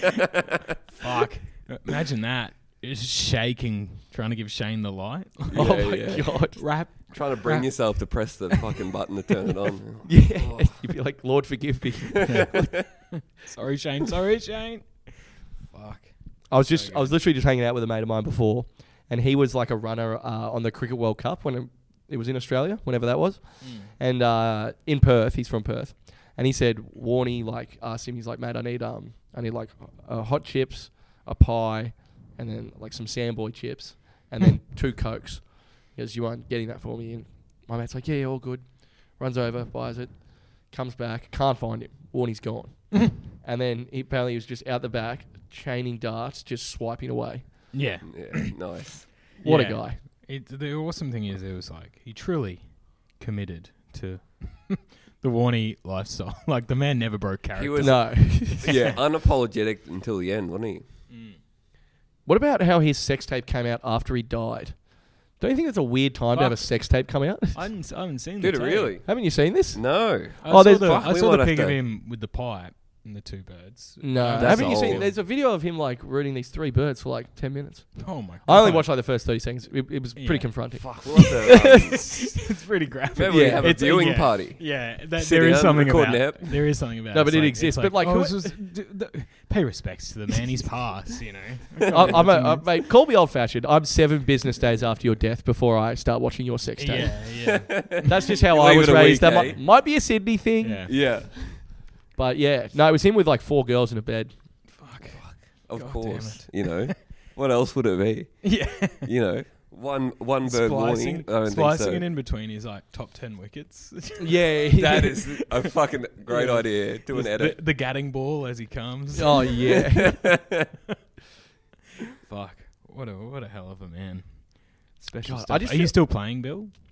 Fuck. Imagine that. Just shaking, trying to give Shane the light. oh Yeah, my yeah. God. Rap. Trying to bring yourself to press the fucking button to turn it on. Yeah. You'd be like, Lord forgive me. Sorry, Shane. Sorry, Shane. Fuck. I was just, I was literally just hanging out with a mate of mine before, and he was like a runner uh, on the Cricket World Cup when it, it was in Australia, whenever that was, and uh, in Perth. He's from Perth, and he said Warney like asked him, he's like, mate, I need um, I need like uh, hot chips, a pie, and then like some Sandboy chips, and then two cokes. He goes, you aren't getting that for me, and my mate's like, yeah, yeah, all good. Runs over, buys it, comes back, can't find him. Warney's gone. And then he, apparently he was just out the back, chaining darts, just swiping away. Yeah. Yeah, nice. What Yeah. a guy. It, the awesome thing is, it was like he truly committed to the Warney lifestyle. Like the man never broke character. He was No. yeah, unapologetic until the end, wasn't he? what about how his sex tape came out after he died? Don't you think that's a weird time to have a Fuck. sex tape come out? I haven't, I haven't seen Did the it tape. really? Haven't you seen this? No. I Oh, saw there's- the, Fuck, I we saw the might pic have of to- him with the pipe and the two birds. No. Uh, that's haven't you seen? old. There's a video of him like rooting these three birds for like 10 minutes. Oh my god! I only watched like the first 30 seconds. It, it was Yeah. pretty confronting. Fuck. We'll have to, um, it's pretty graphic. maybe we Yeah. have a It's- viewing yeah. party. Yeah, that, Sit there is down, something record about. an app. There is something about. No, it's but it like- exists, it's but, like, oh, who- this was- d- d- pay respects to the man. He's passed. You know. I, I'm a, uh, mate, call me old fashioned. I'm seven business days after your death before I start watching your sex tape. yeah, yeah, That's just how You I leave was it a raised. week, that might, eh? might be a Sydney thing. yeah. Yeah. But yeah, no, it was him with like four girls in a bed. Fuck. Of God damn course. You know. What else would it be? Yeah. You know. One one bird Splicing, warning. I don't splicing think and so. in between is like top ten wickets. Yeah, That is a fucking great idea. Do an the, edit. the gadding ball as he comes. Oh yeah. Fuck. What a what a hell of a man. Special God, I stuff. just Are you feel- still playing, Bill? Oh,